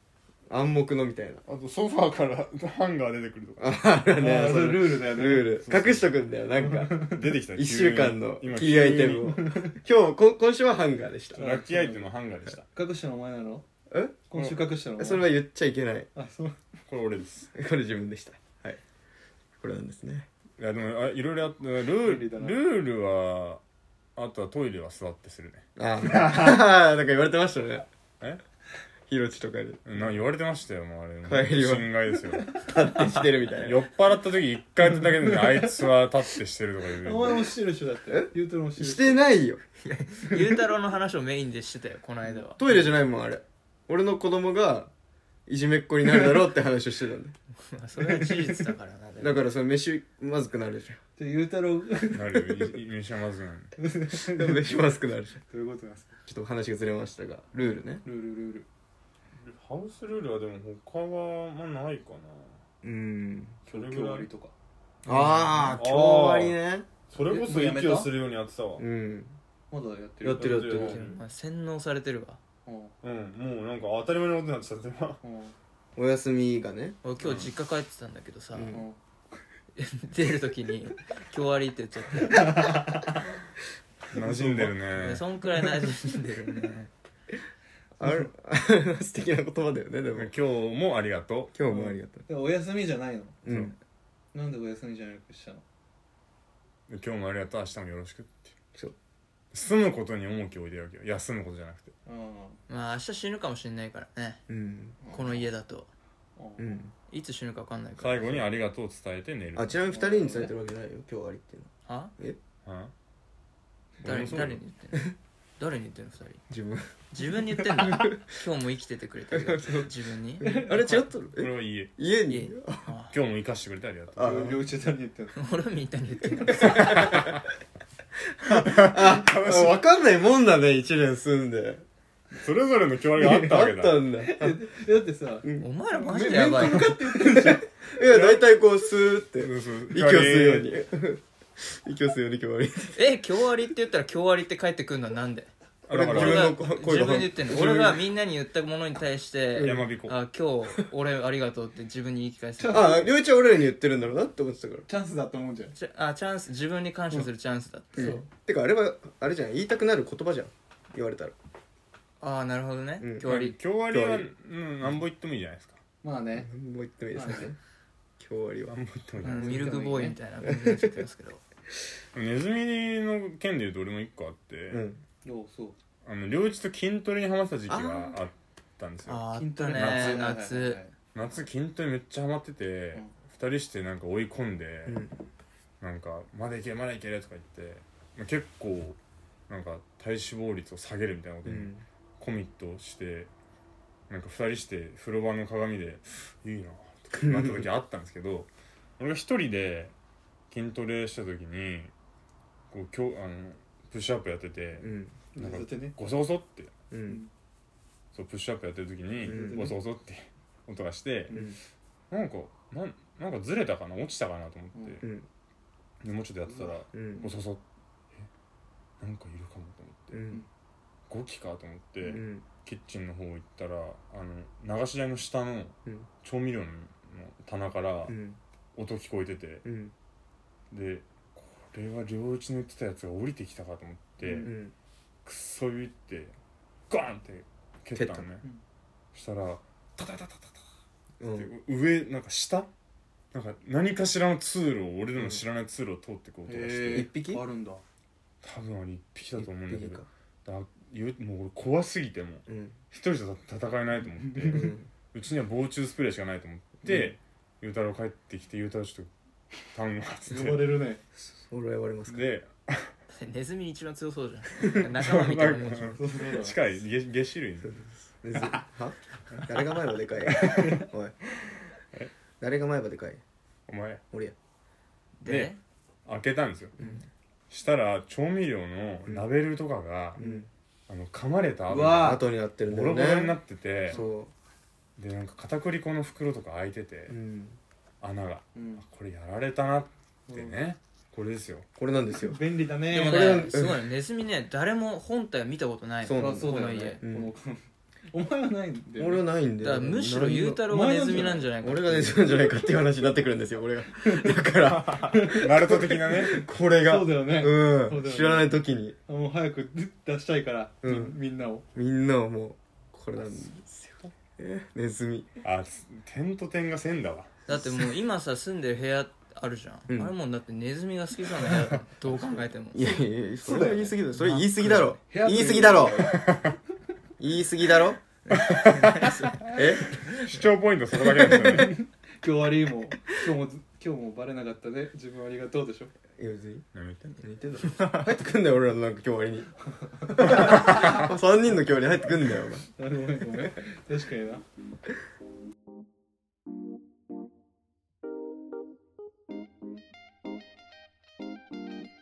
暗黙のみたいなあとソファーからハンガー出てくるとあかるねあーそそれれルールだよねルそーうそうル隠しとくんだよなんか 出てきた1週間のキ今ーアイテムを今日こ今週はハンガーでした急にラッキーアイテムはハンガーでした隠したのお前なのえ今週隠したのお前それは言っちゃいけないあそうこれ俺ですこれ自分でしたはいこれなんですねいやでもあいろいろやってル便利だーなルルールはあとはトイレは座ってするねああなんか言われてましたねえヒロチとかでな言われてましたよもうあれ帰りは侵害ですよ立ってしてるみたいな酔っ払った時一回やっただけで、ね、あいつは立ってしてるとか言おう前もしてるでしょだってえゆうとろもしてるしてないよゆうたろうの話をメインでしてたよこの間はトイレじゃないもんあれ俺の子供がいじめっ子になるだろうって話をしてたんだよまあそれは事実だからなでもだからその飯まずくなるでしじゃあゆうたろうどなるよいい飯はまずいのにょ 飯まずくなるでしょういうことなんですかちょっと話がずれましたがルールねルールルールハウスルールはでも他はまあないかなうんそれ今ぐ日らい終わりとかあああー今日割りねそれこそえもうやめ息たをするようにやってたわうんまだやってやるってるやってやってるるまあ洗脳されてるわうんうんもうなんか当たり前のことになってたってばうんお休みがね俺今日実家帰ってたんだけどさ、ううんん出る時に「今日悪い」って言っちゃって、 馴染んでるねそんくらい馴染んでるねあれ素敵な言葉だよねでも今日もありがと今日もありがとでもお休みじゃないのううんなんでお休みじゃなくしたのう今日もありがとう明日もよろしくってそう住むことに重きを置いてるわけよ休むことじゃなくてうまあ明日死ぬかもしんないからねうんんこの家だとううんんいつ死ぬか分かんないから最後にありがとうを伝えて寝るあちなみに2人に伝えてるわけないよ今日終わりっていうのはは誰に俺もそうだよ誰に言ってんの誰に言ってんの二人自分自分に言ってんの今日も生きててくれてる自分にあれ違ったのこえれはいいえ家いにえあ今日も生かしてくれてありがとうあ両親誰に言ってんの俺はみたいに言ってんのあ分かんないもんだね1年住んでそれぞれの教愛があったわけだあったんだ。いえだってさお前らマジでやばいや、大体こう、スーっそて、うそう息を吸うように。息を吸うように、今日は。え今日割りって言ったら今日割りって帰ってくるのはなんであだか自俺分らがの自声分声がで言ってんの俺がみんなに言ったものに対してやまびこあ今日俺ありがとうって自分に言い聞かせるああ、りょうちゃん俺らに言ってるんだろうなって思ってたから。チャンスだと思うんじゃんちゃあチャンス自分に感謝するチャンスだって、そう。てか、あれは、あれじゃん、言いたくなる言葉じゃん。言われたら。ああなるほどね、うん今日割り教割は教割うんなんぼ言ってもいいじゃないですかまあね何も言ってもいいですね。今日終わなんりは。ぼ言ってもいういじゃないんミルクボーイみたいな感じになっちゃってますけどネズミの件でいうと俺も一個あって、うん。ようそうあの両一と筋トレにハマってた時期があったんですよあーあったのね夏はいはいはい夏筋トレめっちゃハマってて、うん二人してなんか追い込んで、うん。なんか「まだいけるまだいける」とか言って、まあ、結構なんか体脂肪率を下げるみたいなことうにん。コミットしてなんか2人して風呂場の鏡で「いいな」とかなった時あったんです けど俺が1人で筋トレした時にこう今日あのプッシュアップやっててうん。なんかだってねゴソゴソってうん。そうプッシュアップやってる時にうんゴソゴソって音がしてうんなんかなんなんかずれたかな落ちたかなと思って、うんでもうちょっとやってたらうんボソボソえなんかいるかもとう思って、んゴキかと思って、うんキッチンの方行ったらあの流し台の下のうん調味料の棚からうん音聞こえてて、うんでこれは両一の言ってたやつが降りてきたかと思って、うんうんくっそ言ってゴーンって蹴ったのね蹴ったうんしたらタタタタタうタっんて上なんか下なんか何かしらの通路を俺でも知らない通路を通ってこうとかして、へー一匹あるんだ多分あれ一匹だと思うんだけいいどかだゆもう俺怖すぎてもううん一人じゃ戦えないと思ってうんうちには防虫スプレーしかないと思って、ゆうたろう帰ってきてゆうたろうちょっと頼むわっつってれるね俺は言われますかで ネズミに一番強そうじ ゃん仲間みたいなもんじゃん近いげげ種類ねむずいは誰が前歯でかいおい誰が前歯でかいお前俺やで開けたんですよ、んしたら調味料のラベルとかが、うんあの噛まれたうわあ後になってるんだボロよボロになねっててそでなんか片栗粉の袋とか開いてて、ううん穴がうんあこれやられたなってね、これですよこれなんですよ便利だねでもねすごいねネズミね誰も本体を見たことないそうのなそんりゃだそうだよねこの家このお前はないんだよ俺ねはないんだだよからむしろゆうたろうがネズミなんじゃないか俺がネズミなんじゃないかっていう話になってくるんですよ俺がだからナルト的なねこれがそうだよねそうだようんね知らない時にもう早く出したいからみうんみんなをみんなはもうこれなんですよえネズミあ点と点が線だわだっ てもう今さ住んでる部屋あるじゃん、うんあれもうだってネズミが好きそうな部屋 だどう考えてもいやいやいやそそうれだはよ言ねい過ぎだろそれ言い過ぎだろ部屋という言い過ぎだろ言い過ぎだろえ主張ポイントそれだけなんですよね今日ありも今日も今日もバレなかったね自分ありがとうでしょいや別に何言ってんの何言ってんだ入ってくんだよ俺らのなんか今日割に三人の今日に入ってくんだよお前あごめんごめん確かにな